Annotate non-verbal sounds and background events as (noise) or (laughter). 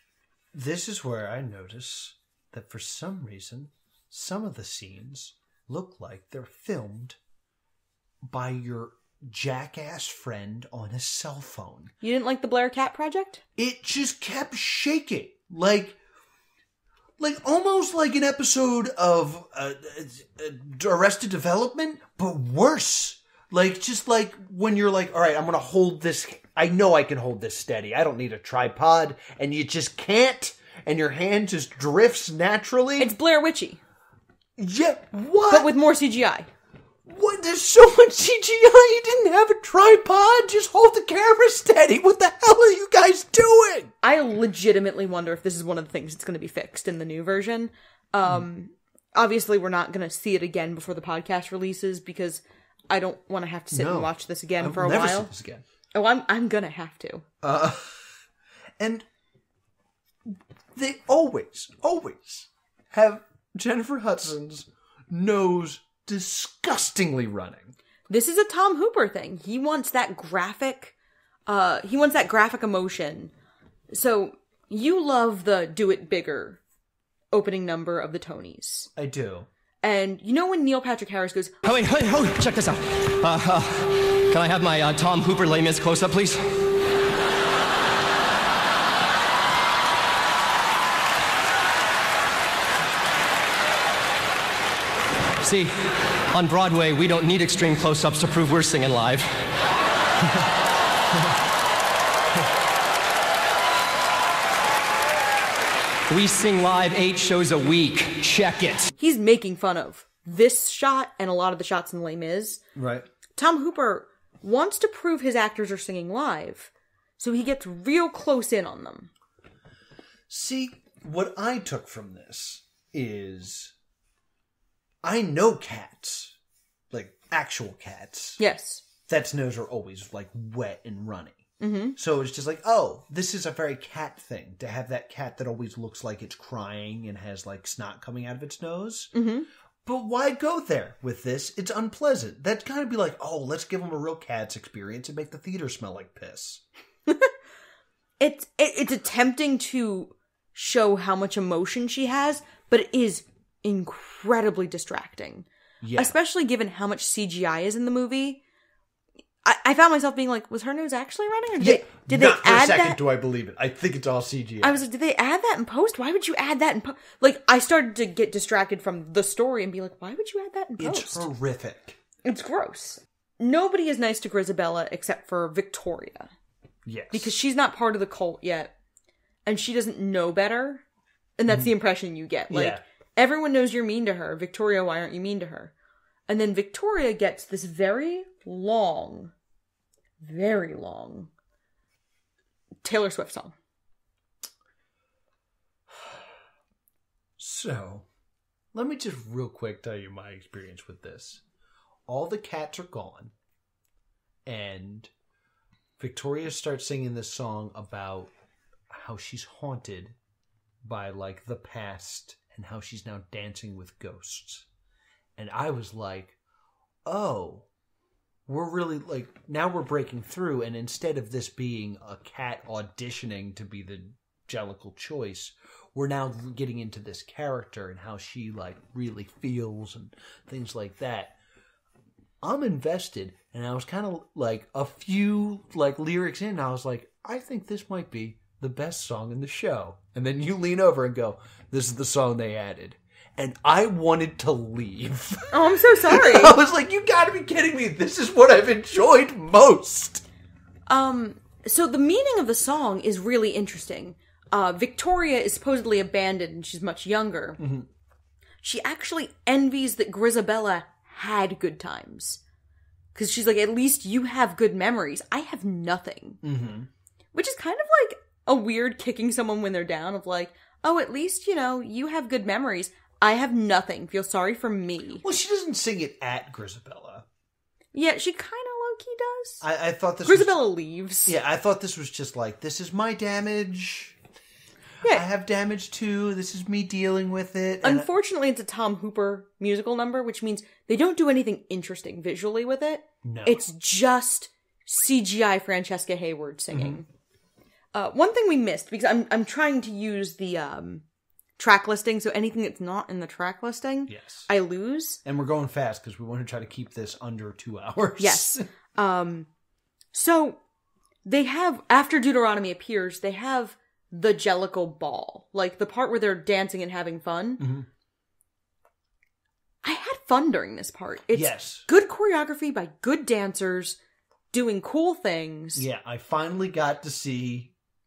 This is where I notice that for some reason, some of the scenes look like they're filmed by your jackass friend on a cell phone. You didn't like the Blair Cat Project? It just kept shaking. Like, like almost like an episode of uh, uh, Arrested Development, but worse. Like, just like when you're like, all right, I'm gonna hold this, I know I can hold this steady. I don't need a tripod. And you just can't. And your hand just drifts naturally. It's Blair Witchy, yeah. What? but with more CGI. What? There's so much CGI. You didn't have a tripod. Just hold the camera steady. What the hell are you guys doing? I legitimately wonder if this is one of the things that's going to be fixed in the new version. Um, obviously, we're not going to see it again before the podcast releases because I don't want to have to sit No. and watch this again I for a never while. see this again. Oh, I'm I'm gonna have to. Uh, (laughs) And they always, always have Jennifer Hudson's nose disgustingly running. This is a Tom Hooper thing. He wants that graphic. Uh, he wants that graphic emotion. So you love the "Do It Bigger" opening number of the Tonys, I do. and you know when Neil Patrick Harris goes, Oh, wait, wait, oh, check this out. Uh, uh, can I have my uh, Tom Hooper Les Mis close up, please? See, on Broadway, we don't need extreme close ups to prove we're singing live. (laughs) we sing live eight shows a week. Check it. he's making fun of this shot and a lot of the shots in Les Mis. Right. Tom Hooper wants to prove his actors are singing live, so he gets real close in on them. See, what I took from this is I know cats, like actual cats. Yes. That's nose are always like wet and runny. Mm-hmm. So it's just like, oh, this is a very cat thing to have that cat that always looks like it's crying and has like snot coming out of its nose. Mm-hmm. But why go there with this? It's unpleasant. That's kind of be like, oh, let's give them a real cat's experience and make the theater smell like piss. (laughs) It's it, it's attempting to show how much emotion she has, but it is incredibly distracting. Yeah. Especially given how much CGI is in the movie. I, I found myself being like, was her nose actually running? Or did they, did Not they for a add second that? do I believe it. I think it's all CGI. I was like, did they add that in post? Why would you add that in post? Like, I started to get distracted from the story and be like, why would you add that in post? it's horrific. It's gross. Nobody is nice to Grisabella except for Victoria Yes. because she's not part of the cult yet, and she doesn't know better, and that's mm-hmm. the impression you get. Like Yeah. Everyone knows you're mean to her. Victoria, why aren't you mean to her? And then Victoria gets this very long, very long Taylor Swift song. So, let me just real quick tell you my experience with this. All the cats are gone, and Victoria starts singing this song about how she's haunted by like the past and how she's now dancing with ghosts. And I was like, oh, we're really like now we're breaking through and instead of this being a cat auditioning to be the jellicle choice we're now getting into this character and how she like really feels and things like that i'm invested and i was kind of like a few like lyrics in i was like i think this might be the best song in the show and then you lean over and go this is the song they added and i wanted to leave (laughs) Oh, I'm so sorry. (laughs) I was like, you gotta be kidding me. This is what I've enjoyed most. Um, so the meaning of the song is really interesting. Uh, Victoria is supposedly abandoned and she's much younger. She actually envies that Grisabella had good times. Because she's like, at least you have good memories. I have nothing. Mm-hmm. Which is kind of like a weird kicking someone when they're down of like, oh, at least, you know, you have good memories. I have nothing. Feel sorry for me. Well, she doesn't sing it at Grisabella. Yeah, she kind of low key does. I, I thought this Grisabella was. leaves. Yeah, I thought this was just like, this is my damage. Yeah. I have damage too. This is me dealing with it. Unfortunately, it's a Tom Hooper musical number, which means they don't do anything interesting visually with it. No. It's just CGI Francesca Hayward singing. Mm-hmm. Uh, one thing we missed because I'm I'm trying to use the um, track listing, so anything that's not in the track listing, Yes. I lose. and we're going fast because we want to try to keep this under two hours. Yes. (laughs) Um, so they have after Deuteronomy appears, they have the Jellicle Ball, like the part where they're dancing and having fun. I had fun during this part. It's Yes. good choreography by good dancers. doing cool things. Yeah, I finally got to see